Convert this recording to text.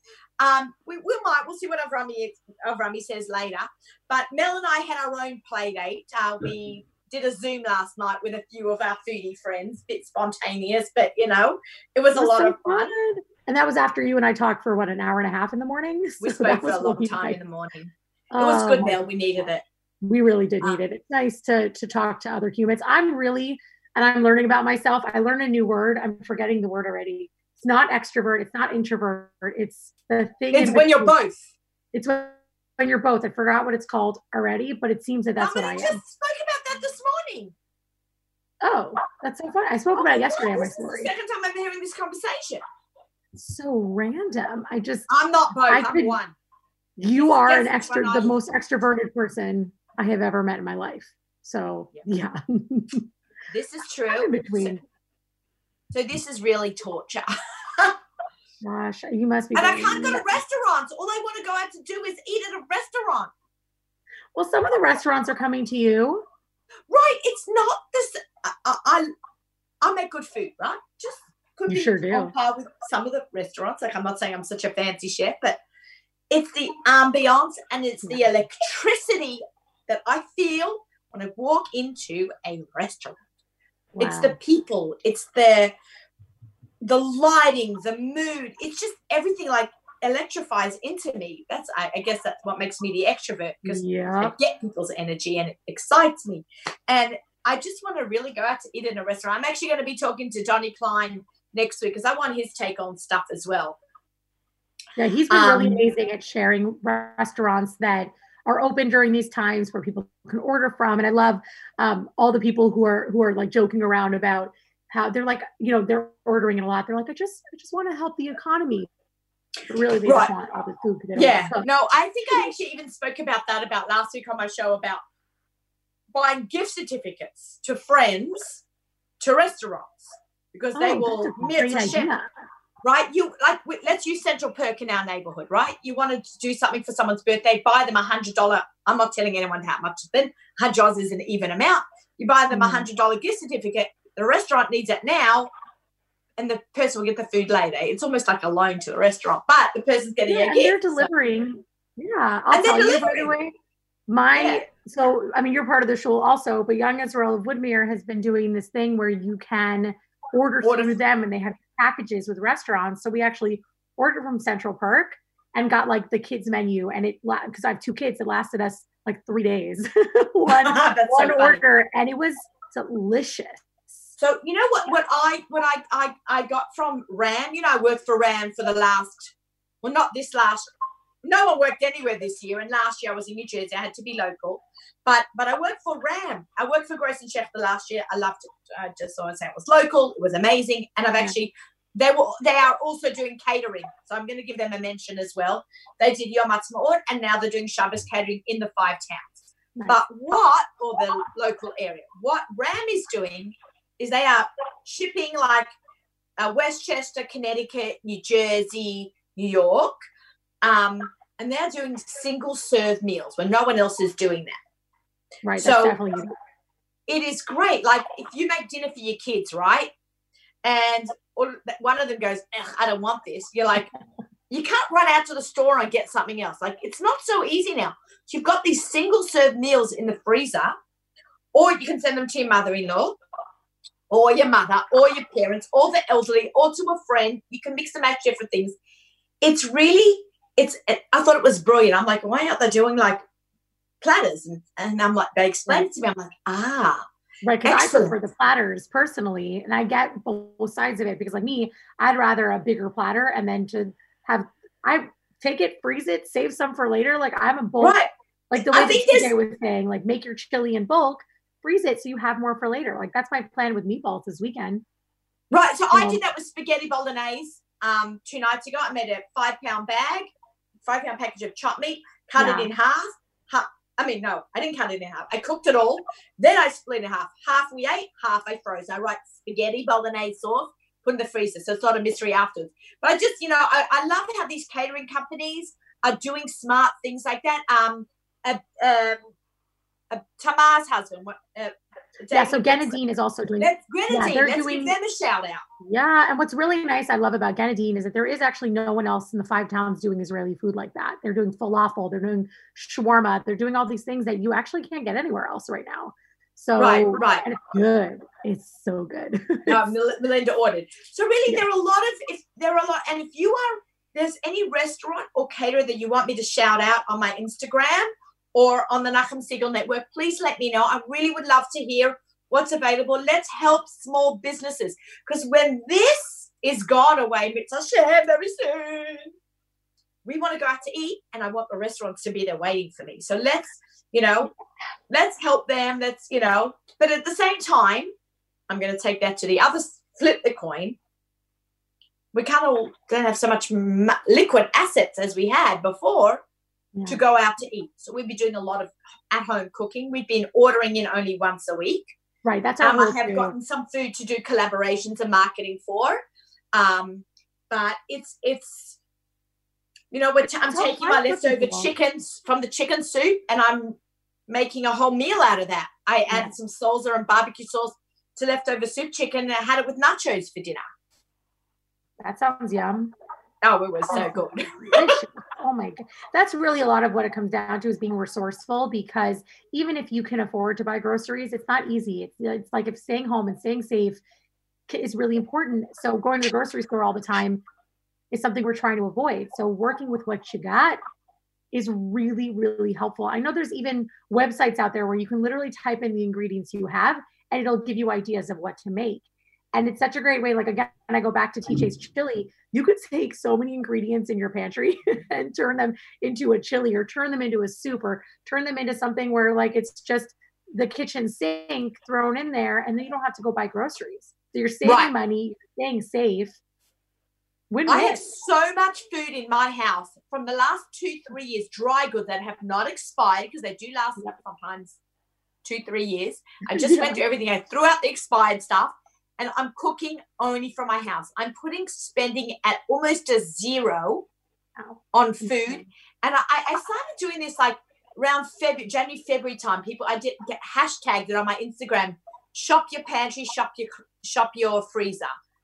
Um, we, we might we'll see what Avrami Avrami says later. But Mel and I had our own play date. Uh, we did a Zoom last night with a few of our foodie friends, bit spontaneous, but you know, it was it a lot so of fun. fun. And that was after you and I talked for what an hour and a half in the morning. We So spoke that for a long time nice. in the morning. It was Oh, good, my Mel. We needed it. we really did Uh, need it. It's nice to to talk to other humans. I'm really and I'm learning about myself. I learned a new word. I'm forgetting the word already. It's not extrovert. It's not introvert. It's the thing. It's when you're both. It's when, when you're both. I forgot what it's called already, but it seems that that's what I Somebody am. just spoke about that this morning. Oh, that's so funny. I spoke Oh about it oh, yesterday God, this is the second time I've been having this conversation. So random. I just I'm not both. I I'm could- one. you are an extra the most extroverted person I have ever met in my life. So yeah. This is I'm in true. So, between. So this is really torture. Gosh, you must be And I can't go to restaurants. All I want to go out to do is eat at a restaurant. Well, some of the restaurants are coming to you. Right. It's not this. I, I, I, make good food, right? Just could You be sure do. on par with some of the restaurants. Like I'm not saying I'm such a fancy chef, but it's the ambiance and it's the electricity that I feel when I walk into a restaurant. It's the people. It's the the lighting, the mood. It's just everything like electrifies into me. That's I, I guess that's what makes me the extrovert because I get people's energy and it excites me. And I just want to really go out to eat in a restaurant. I'm actually going to be talking to Johnny Klein next week because I want his take on stuff as well. Yeah, he's been really Um, amazing at sharing restaurants that are open during these times where people can order from. And I love um, all the people who are who are like joking around about how they're like, you know, they're ordering it a lot. They're like, I just I just want to help the economy. But really, they Right. just want all the food. Yeah, wanna no, I think I actually even spoke about that about last week on my show about buying gift certificates to friends to restaurants because they Oh, will that's a meet a chef. Right? You like let's use Central Perk in our neighborhood, right? You want to do something for someone's birthday, buy them a hundred dollar. I'm not telling anyone how much, then hundred dollars is an even amount. You buy them a Mm. hundred dollar gift certificate. The restaurant needs it now, and the person will get the food later. It's almost like a loan to the restaurant, but the person's getting Yeah, a gift. they're delivering. Yeah, I'll And tell you by the delivering. way. My Yeah. so I mean you're part of the show also, but Young Israel of Woodmere has been doing this thing where you can order, Order. through them and they have packages with restaurants. So we actually ordered from Central Park and got like the kids menu and it because I have two kids, it lasted us like three days. one That's so order and it was delicious. So you know what what I what I, I I got from Ram, you know, I worked for Ram for the last well not this last no one worked anywhere this year and last year I was in New Jersey, I had to be local. But but I worked for Ram. I worked for Grace and Chef the last year. I loved it. I just to say it was local, it was amazing. And I've Yeah. actually they were they are also doing catering. So I'm gonna give them a mention as well. They did Yom Ha'atzmaut and now they're doing Shabbos catering in the five towns. Nice. But what, or the local area, what Ram is doing is they are shipping like uh, Westchester, Connecticut, New Jersey, New York, um, and they're doing single serve meals when no one else is doing that. right. so- that's definitely It is great. Like if you make dinner for your kids, right? And one of them goes, "Ugh, I don't want this. You're like, you can't run out to the store and get something else. Like it's not so easy now. So you've got these single serve meals in the freezer, or you can send them to your mother-in-law, or your mother, or your parents, or the elderly, or to a friend. You can mix and match different things. It's really, it's. I thought it was brilliant. I'm like, why aren't they doing like platters? And, and I'm like, they explained it to me. I'm like, ah, Right, because I prefer the platters personally, and I get both sides of it. Because like me, I'd rather a bigger platter, and then to have I take it, freeze it, save some for later. Like I'm a bulk, right. like the way that think this- TJ was saying, like make your chili in bulk, freeze it so you have more for later. Like that's my plan with meatballs this weekend. Right. So I Yeah. did that with spaghetti bolognese um, two nights ago. I made a five pound bag, five pound package of chopped meat, cut Yeah. it in half. Ha- I mean, no, I didn't cut it in half. I cooked it all. Then I split it in half. Half we ate, half I froze. I write spaghetti bolognese sauce, put in the freezer. So it's not a mystery afterwards. But I just, you know, I, I love how these catering companies are doing smart things like that. Um, a, um, a Tamar's husband, what, uh, Yeah, so Genadine is also doing Let's, Grenadine, they're let's doing- give them a shout out. Yeah, and what's really nice I love about Genadine is that there is actually no one else in the five towns doing Israeli food like that. They're doing falafel, they're doing shawarma, they're doing all these things that you actually can't get anywhere else right now. So Right, right. and it's good. It's so good. no, Melinda ordered. So really, there are a lot of if there are a lot, and if you are there's any restaurant or caterer that you want me to shout out on my Instagram or on the Nachum Segal Network, please let me know. I really would love to hear what's available. Let's help small businesses because when this is gone away, Mitzvah Hashem, very soon, we want to go out to eat, and I want the restaurants to be there waiting for me. So let's, you know, let's help them. Let's, you know, but at the same time, I'm going to take that to the other flip the coin. We kind of don't have so much liquid assets as we had before Yeah. to go out to eat. So we'd be doing a lot of at home cooking. We've been ordering in only once a week. Right, that's Um, I have too. gotten some food to do collaborations and marketing for. Um, but it's it's you know, t- I'm taking my leftover chickens from the chicken soup and I'm making a whole meal out of that. I Yeah. added some salsa and barbecue sauce to leftover soup chicken and I had it with nachos for dinner. That sounds yum. Oh, it was so good. That's really a lot of what it comes down to is being resourceful because even if you can afford to buy groceries, it's not easy. It's, it's like if staying home and staying safe is really important. So going to the grocery store all the time is something we're trying to avoid. So working with what you got is really, really helpful. I know there's even websites out there where you can literally type in the ingredients you have and it'll give you ideas of what to make. And it's such a great way. Like again, I go back to TJ's mm-hmm. chili, you could take so many ingredients in your pantry and turn them into a chili or turn them into a soup or turn them into something where like it's just the kitchen sink thrown in there and then you don't have to go buy groceries. So you're saving Right. money, you're staying safe. Win I have so much food in my house from the last two, three years, dry goods that have not expired because they do last Yep. sometimes two, three years. I just went through everything. I threw out the expired stuff and I'm cooking only from my house. I'm putting spending at almost a zero on food. And I, I started doing this like around February, January, February time. People, I did get hashtagged it on my Instagram. Shop your pantry, shop your shop your freezer,